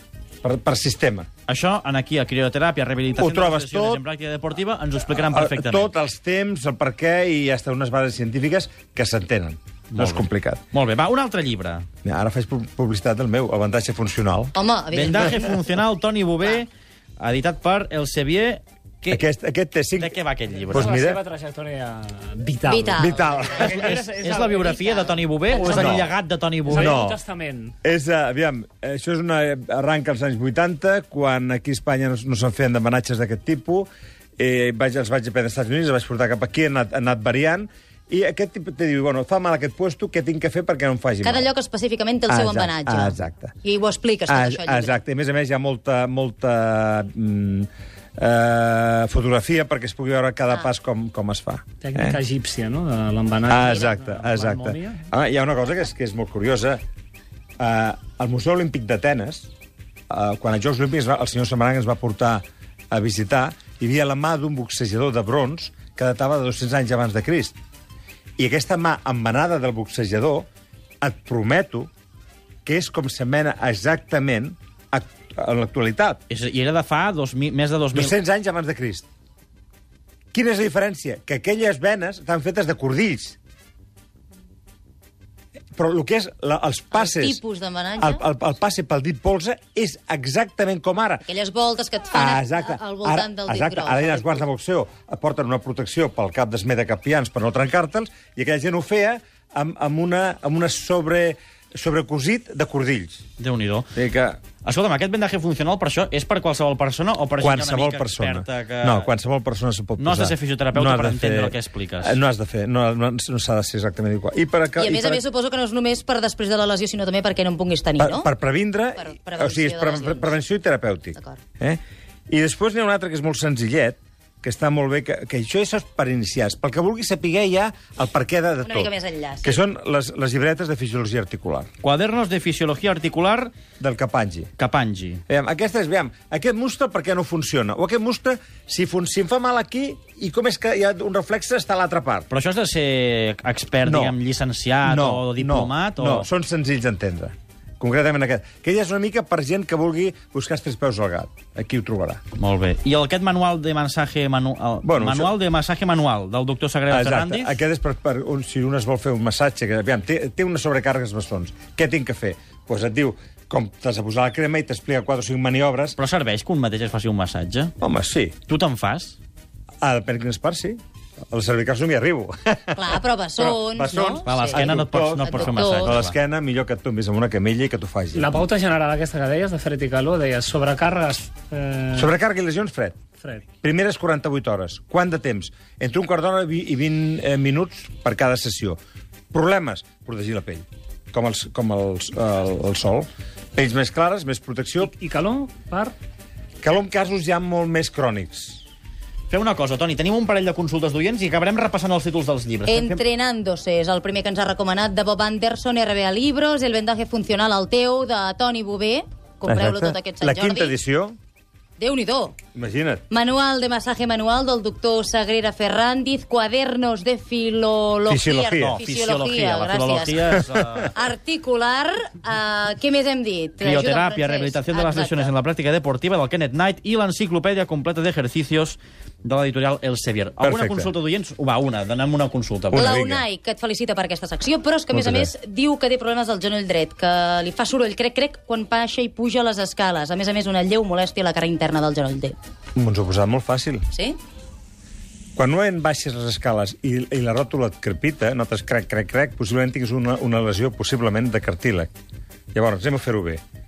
Per, per sistema. Això, en aquí, a crioteràpia, rehabilitació Ho trobes de les lesiones tot. Ah, en pràctica deportiva, ens ho explicaran perfectament. Tots els temps, el per què i hasta unes bases científiques que s'entenen. No és complicat. Molt bé, va, un altre llibre. Mira, Ara faig pu- publicitat del meu, avantatge funcional. Home, Vendaje evidentment. funcional, Toni Bové, editat per Elsevier. Que... Aquest, aquest té cinc... De què va aquest llibre? Doncs Pues mira... Tota La mira, seva Ah, trajectòria vital. Vital. vital. Aquest llibre És, és la biografia de Toni Bové o és el No. llegat de Toni És Bové? el No. no. testament. És, eh, aviam, eh, això és una... Arranca als anys 80, quan aquí a Espanya no, no se'n feien d'homenatges d'aquest tipus. Eh, vaig, els vaig aprendre als Estats Units, els vaig portar cap aquí, he anat, he anat variant. I aquest tipus te diu, bueno, fa mal aquest puesto, què tinc que fer perquè no em faci Cada mal? lloc específificament té el seu Exacte, embenatge. exacte. I ho expliques, tot això, al llibre. Exacte, i a més a més hi ha molta, molta mm, eh, fotografia perquè es pugui veure cada Ah. ah. pas com, com es fa. eh? Tècnica egípcia, no? De l'embenatge. Ah, exacte, de exacte. l'harmonia. Ah, hi ha una cosa que és, que és molt curiosa. Uh, al Museu Olímpic d'Atenes, uh, quan als Jocs Olímpics va- el senyor Samarang ens va portar a visitar, hi havia la mà d'un boxejador de brons que datava de 200 anys abans de Crist. I aquesta mà embenada del boxejador, et prometo que és com s'emmena exactament act- en l'actualitat. És, I era de fa 2000, més de 2000... 200 anys abans de Crist. Quina és la diferència? Que aquelles venes estan fetes de cordills. Però el que és la, els passes... tipus d'embenatge. El, el, el passe pel dit polze és exactament com ara. Aquelles voltes que et fan Ah, a- exacte. al voltant ara, del dit exacte. gros. eh? Ara hi ha els guards de boxeo et porten una protecció pel cap d'esmer de capians per no trencar-te'ls, i aquella gent ho feia amb, amb una, amb una sobre, sobrecosit de cordills. Déu-n'hi-do. O sigui que... Escolta'm, aquest vendaje funcional per això és per qualsevol persona o per gent una qualsevol mica persona. experta que... No, qualsevol persona se pot No has de posar. ser fisioterapeuta has per de entendre el que expliques. Eh, No has de fer, no, no, no s'ha de ser exactament igual. I, per, I a més per, a més suposo que no és només per després de la lesió, sinó també perquè no en puguis tenir, per, no? per previndre, Per prevenció o sigui, és de pre, lesions. prevenció i terapèutic. D'acord. Eh? I després n'hi ha un altre que és molt senzillet, que està molt bé, que, que això, això és per iniciats, pel que vulgui saber ja el per què de, de Una tot. mica més enllà, sí. Que són les, les llibretes de fisiologia articular, Quadernos de fisiologia articular del Capangi. Capangi. Aviam, aquesta és, aviam, aquest muscle per què no funciona? O aquest muscle, si, fun, si em fa mal aquí, i com és que hi ha un reflex està a l'altra part? Però això has de ser expert, diguem, llicenciat o diplomat? no, No, o... són senzills d'entendre. Concretament aquest. Que ja és una mica per gent que vulgui buscar els tres peus al gat. Aquí ho trobarà. Molt bé. I el- aquest manual de massaje manu... el Bueno, manual de massaje manual del doctor Sagrada Fernández... Aquest és per, per un, si un es vol fer un massatge, que aviam, té, té unes sobrecàrregues bastons. Què tinc que fer? Doncs pues et diu com t'has de posar la crema i t'explica 4 o 5 maniobres. Però serveix que un mateix es faci un massatge? Home, sí. Tu te'n fas? A la Perkins Park, sí. Al cervical no m'hi arribo. Clar, però bessons, bessons, no? Clar, a l'esquena no et pots, no et pots fer un massatge. A l'esquena, millor que et tombis amb una camella i que t'ho faci. La pauta general aquesta que deies, de Fred i Calor, deies sobrecàrregues... Eh, Sobrecarga i lesions, fred. Fred. Primeres 48 hores. Quant de temps? Entre un quart d'hora i vi- i 20 eh, minuts per cada sessió. Problemes? Protegir la pell. Com, els, com els, el, el sol. Pells més clares, més protecció. I calor per... Calor en casos ja molt més crònics. Fem una cosa, Toni, tenim un parell de consultes d'oients i acabarem repassant els títols dels llibres. Entrenándose és el primer que ens ha recomanat de Bob Anderson, RBA Libros, El vendaje funcional al teu, de Toni Bové. Compreu-lo tot aquest Sant La Jordi. quinta edició, Déu-n'hi-do. imagina't. Manual de masaje manual del doctor Sagrera Ferrandiz, Cuadernos de filología. Fisiología. No, fisiologia, la gràcies. filologia és... Uh... Articular, uh, què més hem dit? Crioterapia, rehabilitació de les lesiones en la pràctica deportiva del Kenneth Knight i l'enciclopèdia completa d'exercicios de l'editorial Elsevier. Alguna Perfecte. consulta d'oients? Va, una, donem una consulta. Una, La vinga. UNAI, que et felicita per aquesta secció, però és que, a més a Moltes més, diu que té problemes al genoll dret, que li fa soroll, crec, crec, quan baixa i puja les escales. A més a més, una lleu molèstia a la cara interna del genoll dret. Ens ho ha posat molt fàcil. Sí? Quan no en baixes les escales i, i la ròtula et crepita, eh, notes crec, crec, crec, possiblement tinguis una, una lesió possiblement de cartílag. Llavors, anem a fer-ho bé.